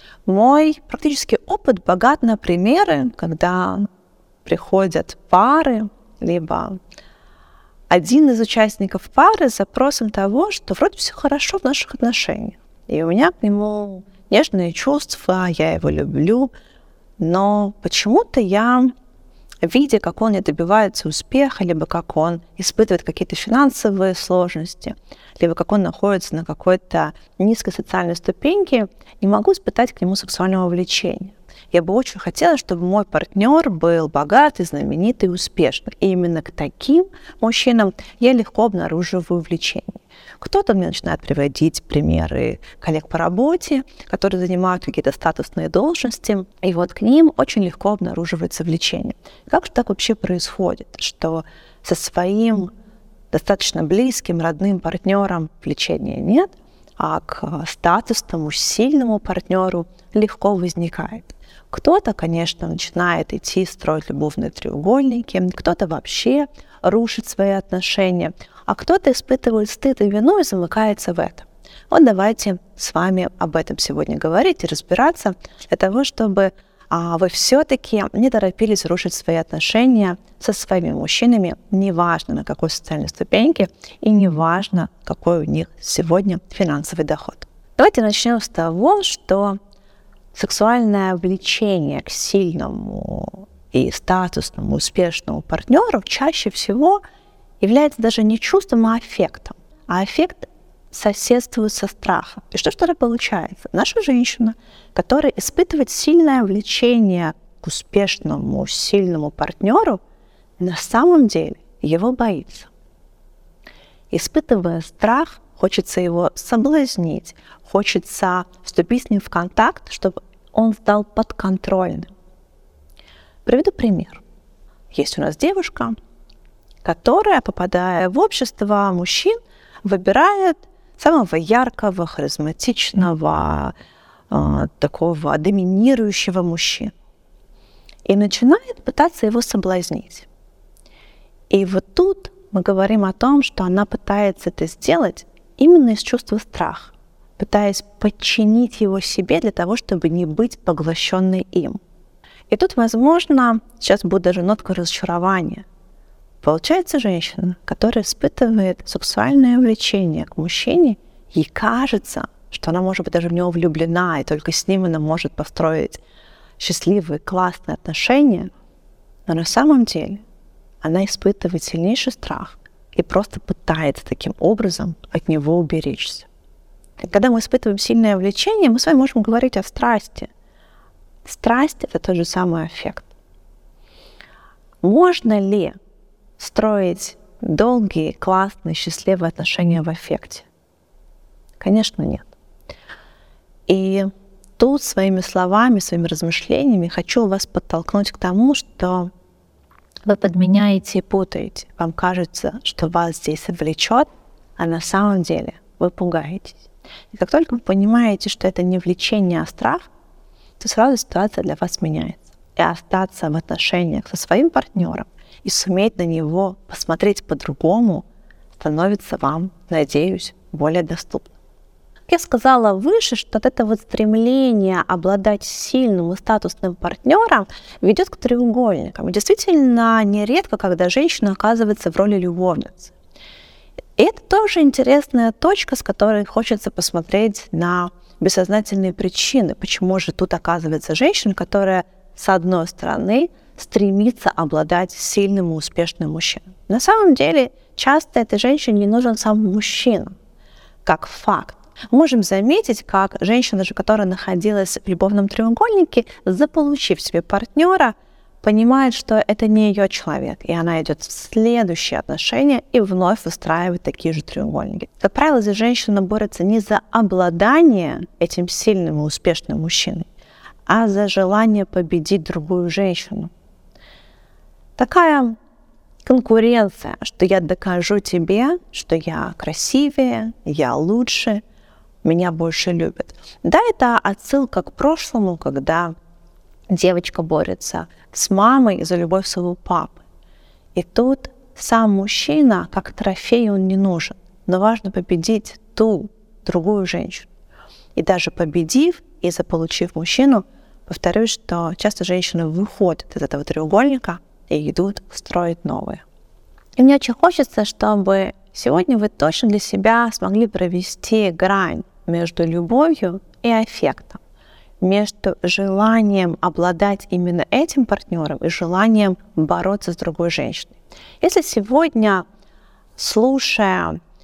Мой практический опыт богат на примеры, когда приходят пары, либо один из участников пары с запросом того, что вроде все хорошо в наших отношениях. И у меня к нему нежные чувства, я его люблю, но почему-то я, видя, как он не добивается успеха, либо как он испытывает какие-то финансовые сложности, либо как он находится на какой-то низкой социальной ступеньке, не могу испытать к нему сексуального влечения. Я бы очень хотела, чтобы мой партнер был богатый, знаменитый, успешный. И именно к таким мужчинам я легко обнаруживаю влечение. Кто-то мне начинает приводить примеры коллег по работе, которые занимают какие-то статусные должности, и вот к ним очень легко обнаруживается влечение. Как же так вообще происходит, что со своим достаточно близким, родным партнером влечения нет, а к статусному, сильному партнеру легко возникает. Кто-то, конечно, начинает идти строить любовные треугольники, кто-то вообще рушит свои отношения, а кто-то испытывает стыд и вину и замыкается в этом. Вот давайте с вами об этом сегодня говорить и разбираться для того, чтобы а, вы все-таки не торопились рушить свои отношения со своими мужчинами, неважно на какой социальной ступеньке и неважно, какой у них сегодня финансовый доход. Давайте начнем с того, что сексуальное влечение к сильному и статусному, успешному партнеру чаще всего является даже не чувством, а аффектом. А аффект соседствует со страхом. И что же тогда получается? Наша женщина, которая испытывает сильное влечение к успешному, сильному партнеру, на самом деле его боится. Испытывая страх, хочется его соблазнить, хочется вступить с ним в контакт, чтобы он стал подконтрольным. Приведу пример. Есть у нас девушка, которая, попадая в общество мужчин, выбирает самого яркого, харизматичного, э, такого доминирующего мужчину. И начинает пытаться его соблазнить. И вот тут мы говорим о том, что она пытается это сделать именно из чувства страха, пытаясь подчинить его себе для того, чтобы не быть поглощенной им. И тут, возможно, сейчас будет даже нотка разочарования. Получается женщина, которая испытывает сексуальное влечение к мужчине, ей кажется, что она может быть даже в него влюблена, и только с ним она может построить счастливые, классные отношения, но на самом деле она испытывает сильнейший страх и просто пытается таким образом от него уберечься. Когда мы испытываем сильное влечение, мы с вами можем говорить о страсти. Страсть — это тот же самый эффект. Можно ли строить долгие, классные, счастливые отношения в эффекте? Конечно, нет. И тут своими словами, своими размышлениями хочу вас подтолкнуть к тому, что вы подменяете и путаете. Вам кажется, что вас здесь влечет, а на самом деле вы пугаетесь. И как только вы понимаете, что это не влечение, а страх, то сразу ситуация для вас меняется. И остаться в отношениях со своим партнером и суметь на него посмотреть по-другому становится вам, надеюсь, более доступно я сказала выше, что вот это вот стремление обладать сильным и статусным партнером ведет к треугольникам. И действительно, нередко, когда женщина оказывается в роли любовницы. И это тоже интересная точка, с которой хочется посмотреть на бессознательные причины, почему же тут оказывается женщина, которая, с одной стороны, стремится обладать сильным и успешным мужчиной. На самом деле, часто этой женщине не нужен сам мужчина, как факт можем заметить, как женщина же, которая находилась в любовном треугольнике, заполучив себе партнера, понимает, что это не ее человек, и она идет в следующие отношения и вновь выстраивает такие же треугольники. Как правило, здесь женщина борется не за обладание этим сильным и успешным мужчиной, а за желание победить другую женщину. Такая конкуренция, что я докажу тебе, что я красивее, я лучше, меня больше любят. Да, это отсылка к прошлому, когда девочка борется с мамой за любовь своего папы. И тут сам мужчина, как трофей, он не нужен. Но важно победить ту, другую женщину. И даже победив и заполучив мужчину, повторюсь, что часто женщины выходят из этого треугольника и идут строить новые. И мне очень хочется, чтобы сегодня вы точно для себя смогли провести грань между любовью и аффектом, между желанием обладать именно этим партнером и желанием бороться с другой женщиной. Если сегодня, слушая